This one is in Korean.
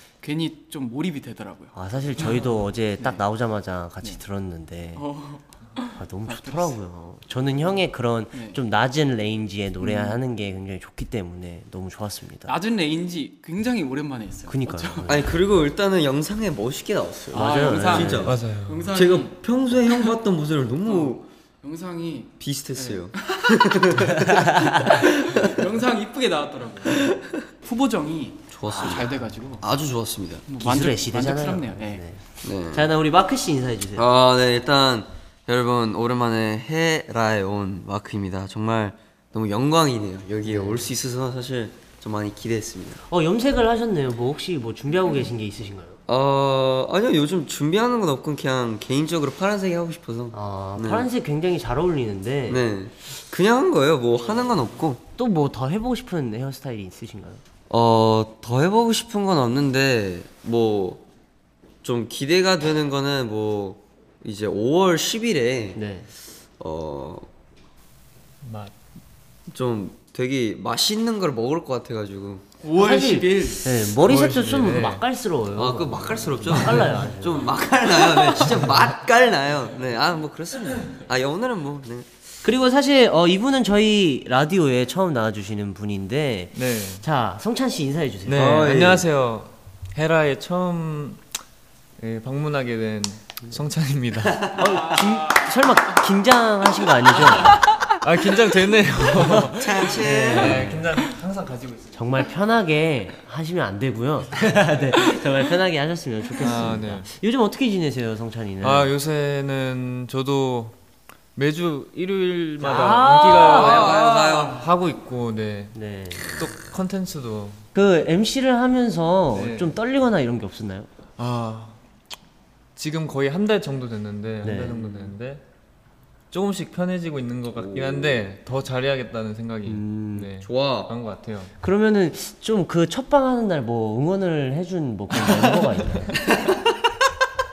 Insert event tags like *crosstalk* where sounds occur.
괜히 좀 몰입이 되더라고요. 아 사실 저희도 어제 딱 나오자마자 같이 들었는데 음. 네. 어, 아, 너무 좋더라고요. 저는 형의 그런 네. 음. 좀 낮은 레인지의 노래하는 게 굉장히 좋기 때문에 너무 좋았습니다. 낮은 레인지 굉장히 오랜만에 했어요. 그니까요. 네. 아니 그리고 일단은 영상에 멋있게 나왔어요. 아, 영상. 진짜. 맞아요. 영상이 제가 평소에 형 봤던 모습을 너무 어. 영상이 비슷했어요. 네. 영상 *laughs* 이쁘게 나왔더라고요. 후보정이 좋았어요. 잘 돼가지고 뭐 아주 좋았습니다. 기술의 시대잖아요. 만족스럽네요. 네. 네. 자, 나 우리 마크 씨 인사해 주세요. 아, 네, 일단 여러분 오랜만에 헤라에 온 마크입니다. 정말 너무 영광이네요. 여기에 올 수 있어서 사실 좀 많이 기대했습니다. 어 염색을 하셨네요. 뭐 혹시 뭐 준비하고 계신 게 있으신가요? 어, 아니요, 요즘 준비하는 건 없고 그냥 개인적으로 파란색이 하고 싶어서. 아 네. 파란색 굉장히 잘 어울리는데 네, 그냥 한 거예요. 뭐 하는 건 없고. 또 뭐 더 해보고 싶은 헤어스타일이 있으신가요? 어, 더 해보고 싶은 건 없는데, 뭐, 좀 기대가 되는 거는 뭐, 이제 5월 10일에, 네. 어, 좀 되게 맛있는 걸 먹을 것 같아가지고. 5월 사실- 10일 네 머리색도 좀 맛깔스러워요. 아, 그거 맛깔스럽죠? 맛깔나요, 아주. 좀 맛깔나요. 네, 진짜 맛깔나요. 네, 아, 뭐, 그렇습니다. 아, 예, 오늘은 뭐, 네. 그리고 사실 어, 이분은 저희 라디오에 처음 나와주시는 분인데 네. 자 성찬 씨 인사해 주세요. 네. 어, 예. 안녕하세요. 헤라에 처음 예, 방문하게 된 *laughs* 성찬입니다. 설마 긴장하신 *laughs* 거 아니죠? 아 *laughs* 긴장되네요. 네. 긴장 항상 가지고 있어요. 정말 편하게 하시면 *laughs* 안 되고요. 네, 정말 편하게 하셨으면 좋겠습니다. 아 네. 요즘 어떻게 지내세요, 성찬이는? 아 요새는 저도 매주 일요일마다 아, 인기가 가요, 가요, 가요. 하고 있고 네. 네. 또 컨텐츠도 그 MC를 하면서 네. 좀 떨리거나 이런 게 없었나요? 아 지금 거의 한 달 정도 됐는데 한 네. 달 정도 됐는데 조금씩 편해지고 있는 것 같긴 한데 더 잘해야겠다는 생각이 음. 네. 좋아. 그런 것 같아요. 그러면은 좀 그 첫방 하는 날 뭐 응원을 해준 뭐 그런 *laughs* 멤버가 있나요?